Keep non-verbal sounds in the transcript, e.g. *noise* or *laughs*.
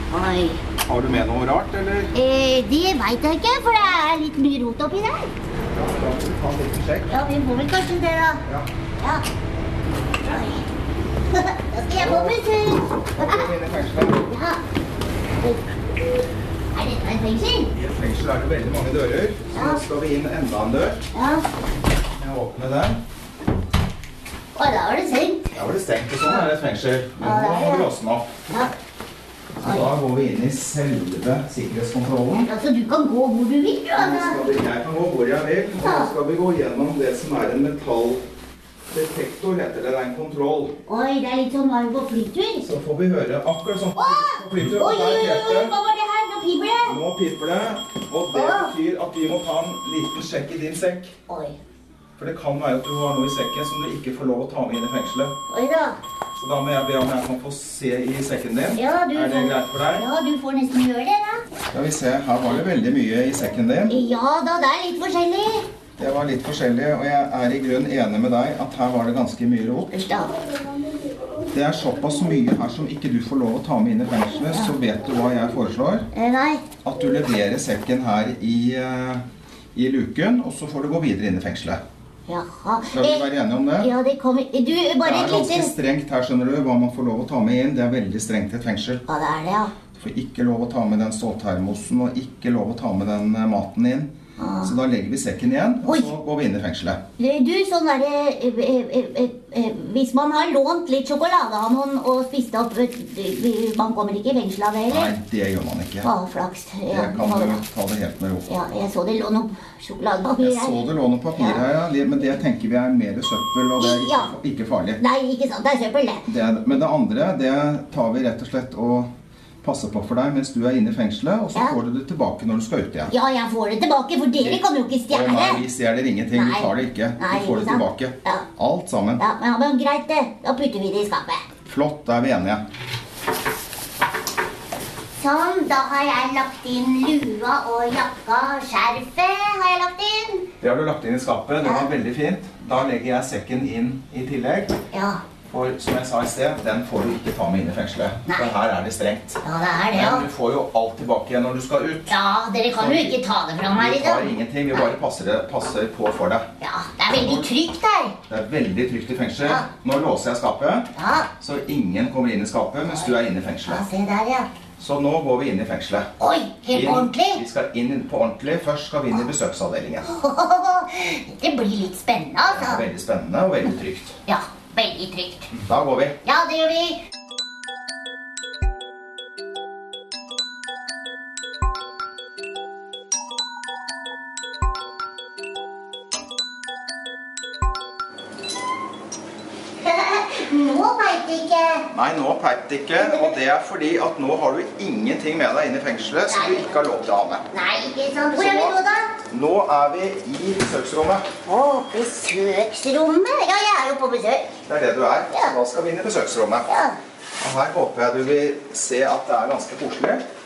Oi. Har du med noe rart, eller? Eh, det veit jeg ikke, for det er litt mye rot oppi der. Ja, da må du ta en liten sjekk. Ja, vi må vel kanskje det, da. Ja. Ja. Oi. *laughs* Da skal jeg på besøk. Kom inn i fengselet. Ja. Er dette et fengsel? I et fengsel er det veldig mange dører, så nå skal vi inn enda en dør. Ja. Jeg åpner den. Og da var det seng. Der var det stengt, og sånn er det et fengsel. Men nå må vi låse den opp. Ja. Så da går vi inn i selve sikkerhetskontrollen. Altså, du kan gå hvor du vil, du, Nå altså. skal vi, jeg kan gå hvor jeg vil, og så skal vi gå gjennom det som er en metalldetektor, heter det. Det er en kontroll. Oi, det er litt sånn varm på flytur. Så får vi høre akkurat sånn på flytur. Oi, og oi, der oi, heter oi, det- hva var det her? Nå piper det. Nå piper det, og det Ah. betyr at vi må ta en liten sjekk i din sekk. Oi. For det kan være at du har noe i sekken som du ikke får lov å ta med inn i fengselet. Oi da. Så da må jeg be om jeg kan få se i sekken din. Ja, du er det får- greit for deg? Ja, du får nesten gjøre det, da. Skal vi se, her var det veldig mye i sekken din. Ja da, det er litt forskjellig. Det var litt forskjellig, og jeg er i grunn enig med deg at her var det ganske mye rot. Først da. det er såpass mye her som ikke du får lov å ta med inn i fengselet, så vet du hva jeg foreslår. Eh, Nei. At du leverer sekken her i, eh, i luken, og så får du gå videre inn i fengselet. Jaha. Skal vi Eh, være enige om det? Ja, det kommer Du, Det bare er et ganske lite strengt her, skjønner du, hva man får lov å ta med inn. Det er veldig strengt i et fengsel. Ja, det er det, ja. Du får ikke lov å ta med den ståltermosen, og ikke lov å ta med den eh, maten inn. Så da legger vi sekken igjen, og Ah. Oi. så går vi inn i fengselet. Du, du sånn derre eh, eh, eh, eh, Hvis man har lånt litt sjokolade av noen og spist opp eh, eh, Man kommer ikke i fengsel av det, Nei, eller? det gjør man ikke. Å, flaks. Ja, Det det var kan du bra. ta det helt med ro. ja, jeg så det lå noe sjokoladepapir Jeg her. så det lå noe papir her, ja. Det- Men det tenker vi er mer søppel, og det er ikke, Ja. ikke farlig. Nei, ikke sant. Det er søppel, det. Det, er- men det andre, det tar vi rett og slett og passer på for deg mens du er inne i fengselet, og så Ja. får du det tilbake når du skal ut igjen. Ja, jeg får det tilbake, for dere kan jo ikke Å, stjele. Nei, vi stjeler ingenting. Vi Nei. tar det ikke. Nei, Vi får det ikke sant? tilbake. Ja. Alt sammen. Ja, men, ja, men greit, det. Da putter vi det i skapet. Flott, da er vi enige. Sånn, da har jeg lagt inn lua og jakka. Skjerfet har jeg lagt inn. Det har du lagt inn i skapet. Det var veldig fint. Da legger jeg sekken inn i tillegg. Ja, For som jeg sa i sted, den får du ikke ta med inn i fengselet. Nei. For her er det strengt. ja det er det, ja. Men du får jo alt tilbake igjen når du skal ut. Ja, dere kan jo ikke ta det fra meg liksom. Vi i tar dag. ingenting, vi bare passer, det- passer på for deg. Ja, det er veldig trygt der. Det er veldig trygt i fengsel. Ja. Nå låser jeg skapet, Ja, så ingen kommer inn i skapet mens du er inne i ja fengselet. se der, ja. Så nå går vi inn i fengselet. Oi, helt Inn- på Vi ordentlig. *laughs* skal inn på ordentlig. Først skal vi inn i besøksavdelingen. Det blir litt spennende, Det er altså. veldig spennende og veldig trygt. Ja, veldig trygt. Da går vi. Ja, det gjør vi. *laughs* Nå veit jeg ikke. Nei, nå peip det ikke, og det er fordi at nå har du ingenting med deg inne i fengselet som du ikke har lov til å ha med. Nei, ikke sant. Hvor er vi nå, da? Nå er vi i besøksrommet. Å, besøksrommet. Ja, jeg er jo på besøk. Det er det du er. Ja. Så da skal vi inn i besøksrommet. Ja. Og her håper jeg du vil se at det er ganske koselig.